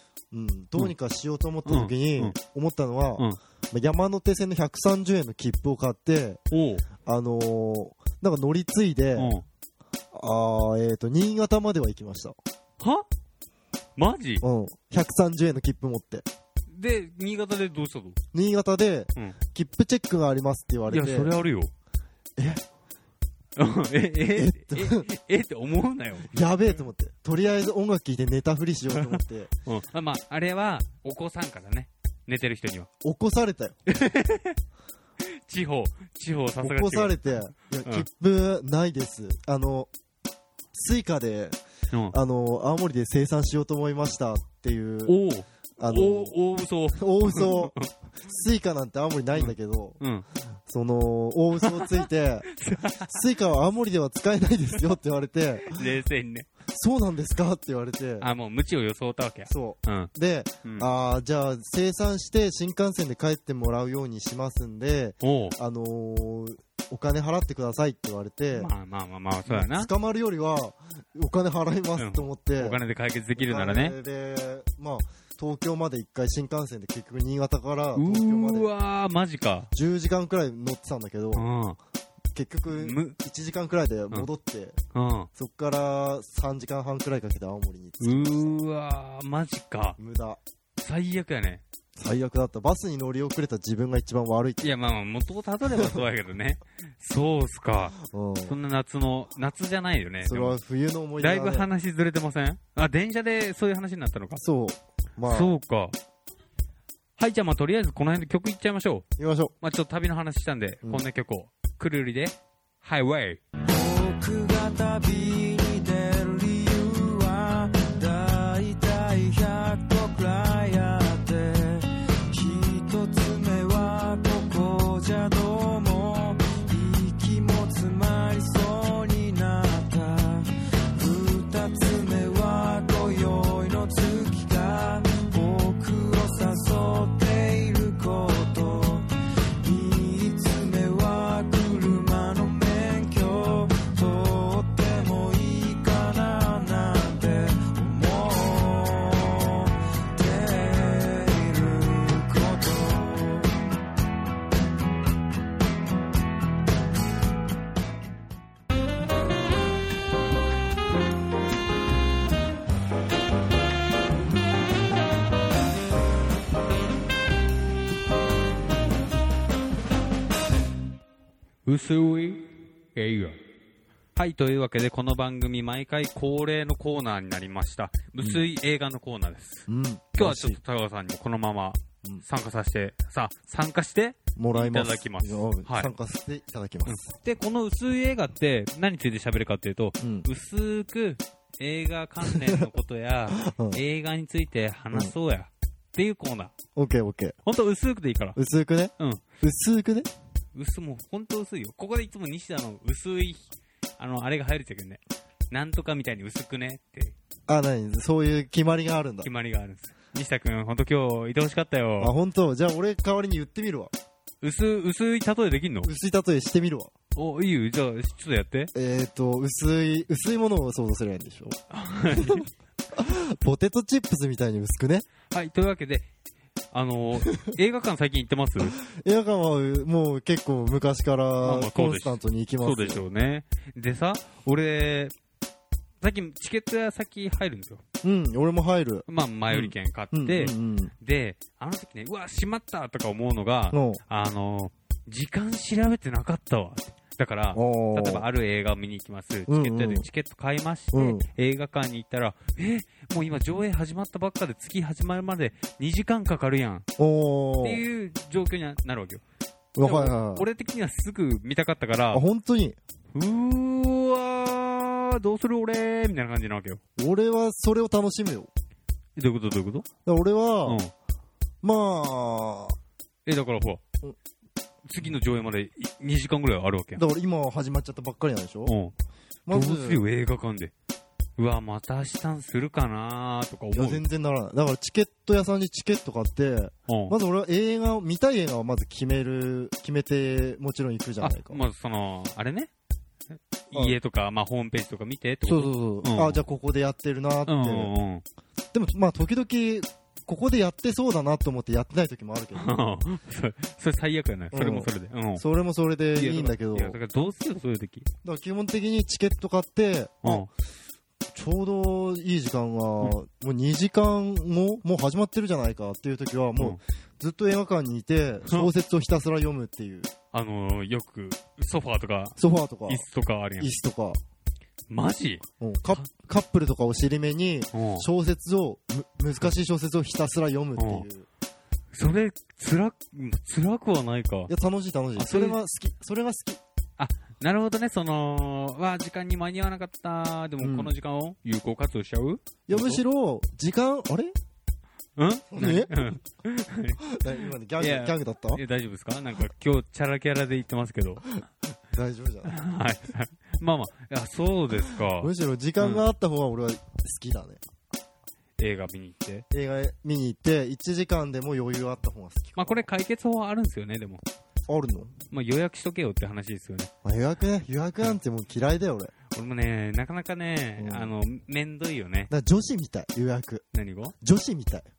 うん、どうにかしようと思った時うんうにん、思ったのは、うんまあ山手線の130円の切符を買って、おうあのーなんか乗り継いで、うん。あーえっ、と、新潟までは行きました。はマジうん。130円の切符持って。で、新潟でどうしたの新潟でうん、切符チェックがありますって言わいれや、て、それあるよ。 ええ、え、え、え、えって思うなよ。やべえと思って、とりあえず音楽聴いて寝たふりしようと 思って、うん。あまあ、あれは、お子さんからね。寝てる人には。起こされたよ。地方、地方さすが起こされて。て、いや、うん切符ないです。あの、スイカで、うん。おあの、青森で生産しようと思いましたっていう、おうあおのう、大嘘。大嘘、スイカなんて青森ないんだけど、うん。その、大嘘をつい て、スイカは青森では使えないですよって言われて、冷静に ね。そうなんですかって言われて、あ、もう無知を装ったわけや。そうん。う。で、うん、あーじゃあ生産して新幹線で帰ってもらうようにしますんで、おうあのーお金払ってくださいって言われて、まあまあまあまあ、そうやな。捕まるよりはお金払いますと思って、お金で解決できるならね。お金で、まあ、東京まで一回新幹線で結局新潟からう東京まーでわー、マジか。 10時間くらい乗ってたんだけう、どん。うん。結局む1時間くらいで戻って、うそっから3時間半くらいかけて青森に着きました。ーわー、マジか。無駄。最悪やね。最悪だった。バスに乗り遅れた自分が一番悪いって。いや、まあまあ、元をたどればそうやけど ね。そうっすか。うん。そんな夏の、夏じゃないよね。それは冬の思い出だいねぶ話ずれてませんあ、電車でそういう話になったのか。そう。まあ、そうか。はい、じゃあまあとりあえずこの辺で曲いっちゃいましょう。行きましょまあちょっと旅の話したんで、うんこんな曲を。くるりで、ハイウェイ。僕が旅に出る理由はだいたい100個くらいあって一つ目はここじゃどうも息も詰まりそうになった二つ目は今宵の月が僕を誘っていること三つ目は車の免許取ってもいい薄い映画。はい、というわけで、この番組、毎回恒例のコーナーになりました。薄い映画のコーナーです。うん。今日はちょっと高川さんにもこのままうん参加させて、さあ、参加して、もらいます。いただきますやはい参加していただきます。で、この薄い映画って何について喋るかっていうと、うん。薄く映画関連のことや、 うん映画について話そうや、っていうコーナー。オッケーオッケー。ほんと薄くでいいから。薄くねうん。薄くね薄、もうほんと薄いよ。ここでいつも西田の薄い、あの、あれが入るんだけどね。なんとかみたいに薄くねってあ、なにそういう決まりがあるんだ決。まりがあるんです。西田くん、ほんと今日いてほしかったあ、よ。ほんとじゃあ俺代わりに言ってみるわ。薄、薄い例えできんの薄い例えしてみるわ。お、いいよ。じゃあ、ちょっとやって。えっ、ー、と、薄い、薄いものを想像すればいいんでしょ ポテトチップスみたいに薄くねはい、というわけで、あの、 映画館最近行ってます映画館はもう結構昔かまあらまあコンスタントに行きますそよ。うでしょうね。でさ、俺、最近チケット屋先入るんですよ。うん、俺も入る。まあ、前売り券買って、うん、うんうんで、あの時ね、うわ、しまったとか思うのが、のあの、時間調べてなかったわ。だから、おー例えばある映画を見に行きます。チケうんうんット屋でチケット買いまして、うん映画館に行ったら、え、もう今上映始まったばっかで月始まるまで2時間かかるやん。っおてー。いう状況にはなるわけよ。わかでるもはい。俺的にはすぐ見たかったからあ、、本当に。うーわー、どうする俺ーみたいな感じなわけよ。俺はそれを楽しむよ。どういうことどういうこだから俺とは、うん。まあ、え、だからほらうん、次の上映までい2時間ぐらいあるわけやん。だから今始まっちゃったばっかりなんでしょうん。どまうず、するよ、映画館で。うわ、また明日にするかなーとかいや思う。全然ならない。だからチケット屋さんにチケット買って、うんまず俺は映画を、見たい映画をまず決める、決めて、もちろん行くじゃあないか。、まずその、あれね。うん家とか、まあ、ホームページとか見てってこそとうそうそう。うんあ、じゃあここでやってるなって。うんうんうん。でも、まあ時々、ここでやってそうだなと思ってやってない時もあるけど、それ、 それ最悪やな。それもそれで。うん。それもそれでいいんだけど、いやだだかからどうするよ、そういう時。ら基本的にチケット買って、うあん。ちょうどいい時ん間は、もう2時間後、もう始まってるじゃないかっていう時は、もうずっと映画館にいて、小説をひたすら読むっていう、あのー、よく、ソファーとか、ソファーとか、椅子とかあるやん椅。子とか、マジうんカッカップルとかを尻目に、うん。小説を、む難しい小説をひたすら読むっていう。それ、辛く、辛くはないかい。や、楽しい楽しあい。それは好き。それが好き。なるほどね、その、わ、時間に間に合わなかった。でうも、んこの時間を有効活用しちゃういや、むしろ、時間、あれうんえ うんだ今のギャンいやグ、ギャングだったえ大丈夫ですかなんか、今日、チャラキャラで言ってますけ ど。はい。大丈夫じゃないまあまあ、いや、そうですか。むしろ、時間があった方が俺は好きだね。映画見に行って。映画見に行って、1時間でも余裕あった方が好きかな。まあ、これ解決法はあるんですよね、でも。あるのまあ、予約しとけよって話ですよね。まあ予約ね。予約なんてもう嫌いだよ、俺。だか俺もね、なかなかねう、んあの、めんどいよね。ら女子みたい、予約。何が女子みたい。